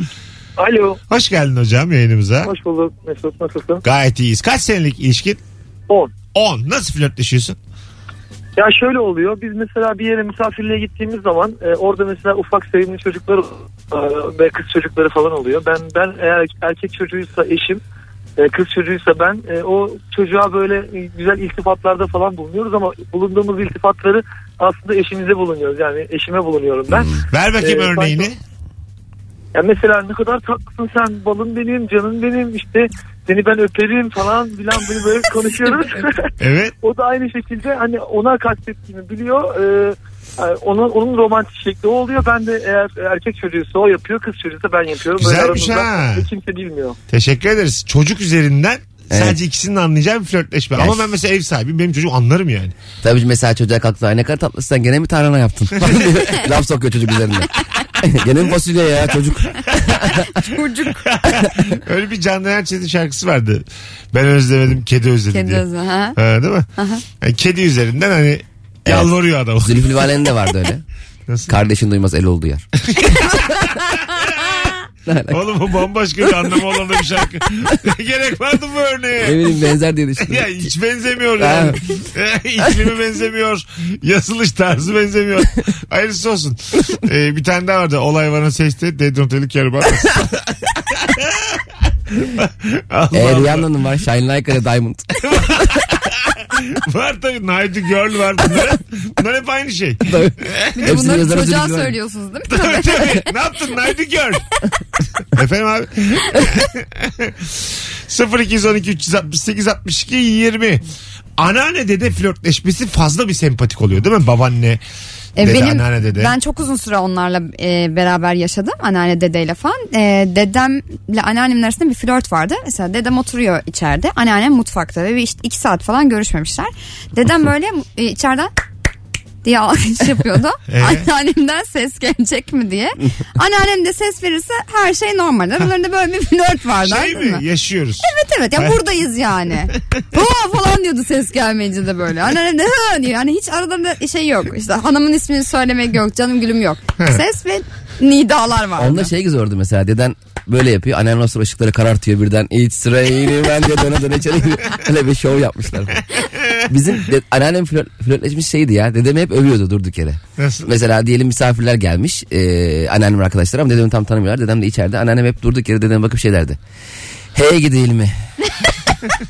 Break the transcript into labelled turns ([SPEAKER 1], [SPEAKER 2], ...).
[SPEAKER 1] Alo.
[SPEAKER 2] Hoş geldin hocam yayınımıza.
[SPEAKER 1] Hoş bulduk Mesut. Nasılsın?
[SPEAKER 2] Gayet iyiyiz. Kaç senelik ilişkin?
[SPEAKER 1] 10.
[SPEAKER 2] 10. Nasıl flörtleşiyorsun?
[SPEAKER 1] Ya şöyle oluyor. Biz mesela bir yere misafirliğe gittiğimiz zaman e, orada mesela ufak sevimli çocuklar e, ve kız çocukları falan oluyor. Ben ben eğer erkek çocuğuysa eşim, e, kız çocuğuysa ben e, o çocuğa böyle e, güzel iltifatlarda falan bulunuyoruz ama bulunduğumuz iltifatları aslında eşimize bulunuyoruz. Yani eşime bulunuyorum ben.
[SPEAKER 2] Ver bakayım
[SPEAKER 1] Ee,
[SPEAKER 2] örneğini.
[SPEAKER 1] Ya mesela ne kadar tatlısın sen balım benim canım benim işte seni ben öperim falan filan böyle böyle konuşuyoruz.
[SPEAKER 2] Evet.
[SPEAKER 1] O da aynı şekilde hani ona kastettiğimi biliyor. Ee, yani onun, onun romantik şekli o oluyor. Ben de eğer erkek çocuğuysa o yapıyor. Kız çocuğuysa ben yapıyorum.
[SPEAKER 2] Güzelmiş ha.
[SPEAKER 1] hiç kimse bilmiyor.
[SPEAKER 2] Teşekkür ederiz. Çocuk üzerinden
[SPEAKER 3] Evet.
[SPEAKER 2] sadece ikisinin anlayacağı bir flörtleşme.
[SPEAKER 3] Yes.
[SPEAKER 2] Ama ben mesela ev sahibiyim. Benim çocuğum anlarım yani.
[SPEAKER 3] Tabii ki mesela çocuğa kalktı. "Ay Ne kadar tatlısın sen gene mi tarhana yaptın? Laf sokuyor çocuk üzerinde. Gene mi fasulye ya çocuk?
[SPEAKER 4] Çocuk.
[SPEAKER 2] Öyle bir Candaner Çetin şarkısı vardı. Ben özlemedim kedi özledi
[SPEAKER 4] Kedi
[SPEAKER 2] diye.
[SPEAKER 4] özledi, ha.
[SPEAKER 2] Ha, değil mi? Yani kedi üzerinden hani yalvarıyor adam.
[SPEAKER 3] Zülfü Livaneli'nin de vardı öyle.
[SPEAKER 2] Nasıl?
[SPEAKER 3] Kardeşin duymaz el olduğu yer.
[SPEAKER 2] Oğlum bu bambaşka bir anlamı olan da bir şarkı. Ne gerek vardı bu örneğe?
[SPEAKER 3] Eminim benzer diye düşündüm.
[SPEAKER 2] Ya hiç benzemiyor yani. İklimi benzemiyor. Yazılış tarzı benzemiyor. Hayırlısı olsun. Ee, bir tane daha vardı. Olay bana seçti. Dedron Telik yarı bana. Allah
[SPEAKER 3] E,
[SPEAKER 2] Allah.
[SPEAKER 3] Rihanna'nın var. Shine Like a Diamond.
[SPEAKER 2] Var tabii. Naydi Girl var. Bunlar, bunlar hep aynı şey.
[SPEAKER 4] Bir de
[SPEAKER 3] Hepsini
[SPEAKER 4] bunları
[SPEAKER 3] yazarı
[SPEAKER 4] çocuğa
[SPEAKER 3] Zülfü Livaneli.
[SPEAKER 4] söylüyorsunuz değil mi?
[SPEAKER 2] Tabii, tabii. Ne yaptın? Naydi Girl. Efendim abi. 0212 368 62 20. Anneanne dede flörtleşmesi fazla bir sempatik oluyor değil mi? Babaanne
[SPEAKER 4] E,
[SPEAKER 2] dede,
[SPEAKER 4] benim
[SPEAKER 2] anneanne dede.
[SPEAKER 4] ben çok uzun süre onlarla e, beraber yaşadım anneanne dedeyle falan. E, dedemle anneannemin arasında bir flört vardı. Mesela dedem oturuyor içeride, anneannem mutfakta ve bir işte iki saat falan görüşmemişler. Dedem böyle e, içeriden diye alkış yapıyordu.
[SPEAKER 2] Ee?
[SPEAKER 4] Anneannemden ses gelecek mi diye. Anneannem de ses verirse her şey normal. Aralarında böyle bir flört vardı.
[SPEAKER 2] Şey
[SPEAKER 4] anladın
[SPEAKER 2] mi?
[SPEAKER 4] mı?
[SPEAKER 2] Yaşıyoruz.
[SPEAKER 4] Evet evet ya buradayız yani. Ha falan diyordu ses gelmeyince de böyle. Hani, Anneannem de ha diyor. Yani hiç aralarında şey yok. İşte hanımın ismini söylemek yok. Canım gülüm yok. Ses ve nidalar vardı.
[SPEAKER 3] Onda şey güzel olurdu mesela. Deden böyle yapıyor. Annem nasıl ışıkları karartıyor birden. It's raining ben diye döne döne içeri giriyor. Öyle bir şov yapmışlar. falan. Bizim de, anneannem flört, flörtleşmiş şeydi ya. Dedemi hep övüyordu durduk yere.
[SPEAKER 2] Nasıl?
[SPEAKER 3] Mesela diyelim misafirler gelmiş. E, anneannem ve arkadaşları ama dedemi tam tanımıyorlar. Dedem de içeride. Anneannem hep durduk yere dedeme bakıp şey derdi. Hey gidil mi?